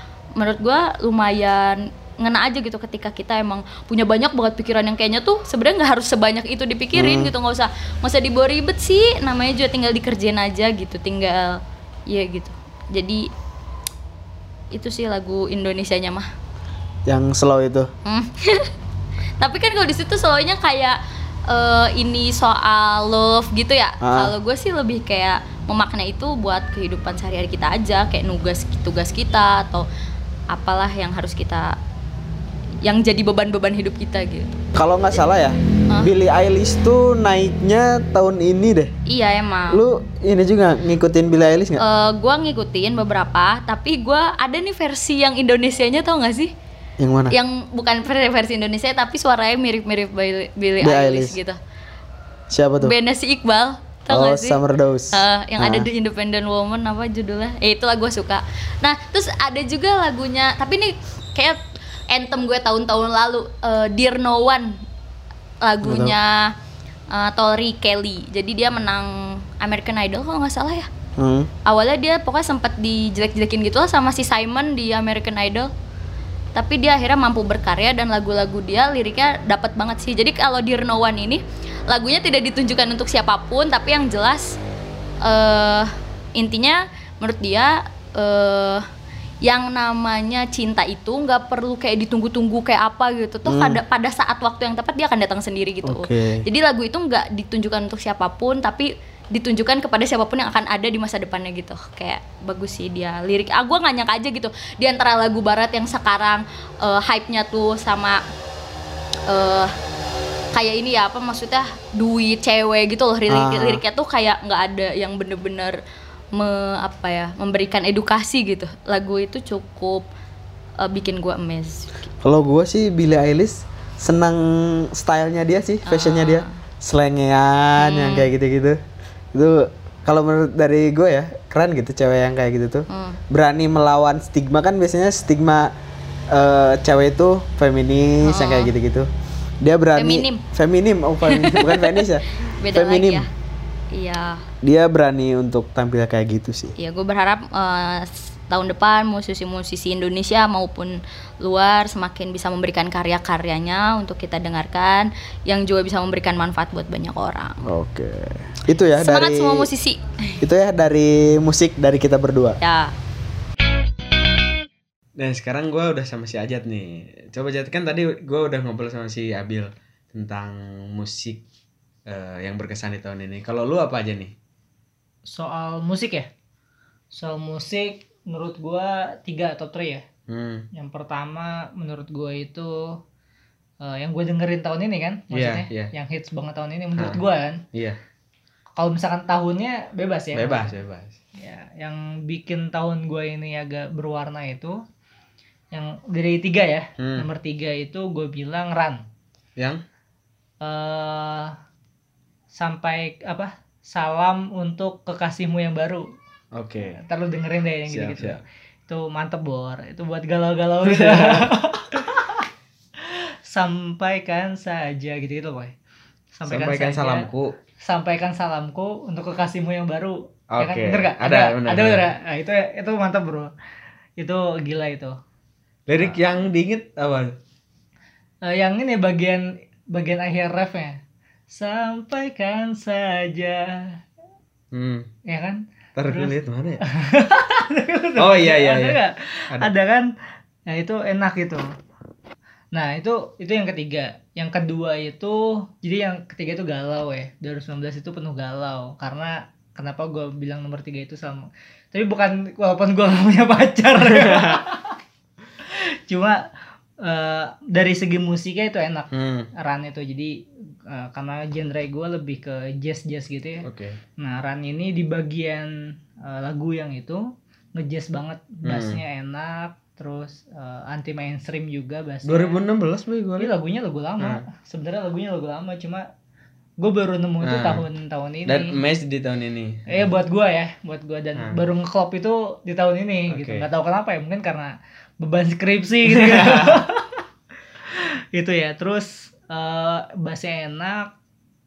menurut gua lumayan ngena aja gitu ketika kita emang punya banyak banget pikiran yang kayaknya tuh sebenarnya nggak harus sebanyak itu dipikirin Hmm. gitu nggak usah nggak usah dibawa ribet sih namanya juga tinggal dikerjain aja gitu tinggal ya gitu jadi itu sih lagu Indonesianya mah yang slow itu. Hmm. Tapi kan kalau di situ soalnya kayak eh, ini soal love gitu ya. Ah. Kalau gue sih lebih kayak memakna itu buat kehidupan sehari-hari kita aja, kayak nugas tugas kita atau apalah yang harus kita yang jadi beban-beban hidup kita gitu. Kalau nggak salah ya, Hah? Billie Eilish tuh naiknya tahun ini deh. Iya emang. Lu ini juga ngikutin Billie Eilish nggak? Eh, gua ngikutin beberapa, tapi gua ada nih versi yang Indonesianya tau gak sih? yang mana? Yang bukan versi versi Indonesia tapi suaranya mirip-mirip Billie, Billie Eilish Eilish. gitu. Siapa tuh? Bandnya si Iqbal, tau oh, gak sih? Summer Dose. Eh, yang ada Ah. di Independent Woman apa judulnya? Eh itulah gue suka. Nah terus ada juga lagunya, tapi ini kayak anthem gue tahun-tahun lalu, eh, Dear No One, lagunya eh, Tori Kelly. Jadi dia menang American Idol kalau nggak salah ya. Hmm. Awalnya dia pokoknya sempat dijelek-jelekin gitu lah sama si Simon di American Idol. Tapi dia akhirnya mampu berkarya dan lagu-lagu dia liriknya dapat banget sih. Jadi kalau No One ini lagunya tidak ditunjukkan untuk siapa pun, tapi yang jelas eh intinya menurut dia eh yang namanya cinta itu nggak perlu kayak ditunggu-tunggu kayak apa gitu. Tuh pada pada saat waktu yang tepat dia akan datang sendiri gitu. Oke. jadi lagu itu nggak ditunjukkan untuk siapa pun tapi ditunjukkan kepada siapa pun yang akan ada di masa depannya gitu. Kayak bagus sih dia lirik. Ah gue nggak nyangka aja gitu. Di antara lagu barat yang sekarang eh, hype-nya tuh sama eh kayak ini ya apa maksudnya? Duit cewek gitu loh. Lirik Ah. liriknya tuh kayak nggak ada yang bener-bener me, apa ya memberikan edukasi gitu lagu itu cukup eh, bikin gue amazed Kalau gue sih Billie Eilish senang stylenya dia sih, fashionnya dia, selengean yang Hmm. kayak gitu-gitu. Itu kalau menurut dari gue ya keren gitu cewek yang kayak gitu tuh. Hmm. Berani melawan stigma kan biasanya stigma eh, cewek itu feminis yang kayak gitu-gitu. Dia berani Oh. Feminim. feminim, oh feminim, bukan feminis ya. beda feminim. lagi ya iya Dia berani untuk tampil kayak gitu sih. ya gue berharap s- tahun depan musisi-musisi Indonesia maupun luar semakin bisa memberikan karya-karyanya untuk kita dengarkan yang juga bisa memberikan manfaat buat banyak orang Oke. Itu ya semangat dari semua musisi Itu ya dari musik dari kita berdua. ya Nah sekarang gue udah sama si Ajat nih Coba Jat kan tadi gue udah ngobrol sama si Abil Tentang musik eh, yang berkesan di tahun ini Kalau lu apa aja nih? soal musik ya soal musik menurut gua tiga atau three ya Hmm. yang pertama menurut gua itu eh, yang gue dengerin tahun ini kan maksudnya iya. yang hits banget tahun ini menurut Ah. gua kan Iya. kalau misalkan tahunnya bebas ya Bebas, bebas. ya yang bikin tahun gue ini agak berwarna itu yang dari tiga ya Hmm. nomor tiga itu gue bilang run Yang eh sampai apa salam untuk kekasihmu yang baru oke. ntar lu dengerin deh yang Siap, gitu-gitu siap. itu mantep bor itu buat galau-galau gitu sampaikan saja gitu gitu boy Sampaikan saja. salamku. sampaikan salamku untuk kekasihmu yang baru ya kan? Bener gak? Ada, bener, ada bener. bener. Nah, itu itu mantap bro itu gila itu Lirik yang diinget apa? Eh, yang ini bagian bagian akhir refnya sampaikan saja Hmm. ya kan Ntar Terus- lihat mana ya? oh iya iya ada iya. Ada. ada kan nah itu enak itu nah itu itu yang ketiga yang kedua itu jadi yang ketiga itu galau ya 2019 itu penuh galau karena kenapa gue bilang nomor tiga itu sama tapi bukan walaupun gue gak punya pacar cuma eh, dari segi musiknya itu enak Hmm. Run itu jadi eh, karena genre gue lebih ke jazz jazz gitu ya Oke. Nah, Run ini di bagian eh, lagu yang itu ngejazz banget, bassnya enak, terus eh, anti mainstream juga bassnya. 2016 boy gue Ini liat. lagunya lagu lama. Sebenarnya lagunya lagu lama, cuma gue baru nemu itu tahun-tahun ini. Dan Mes di tahun ini. Eh buat gua ya, buat gua dan Hmm. baru ngeklop itu di tahun ini gitu. Oke. Nggak tahu kenapa ya, mungkin karena beban skripsi gitu. itu ya. Terus eh bassnya enak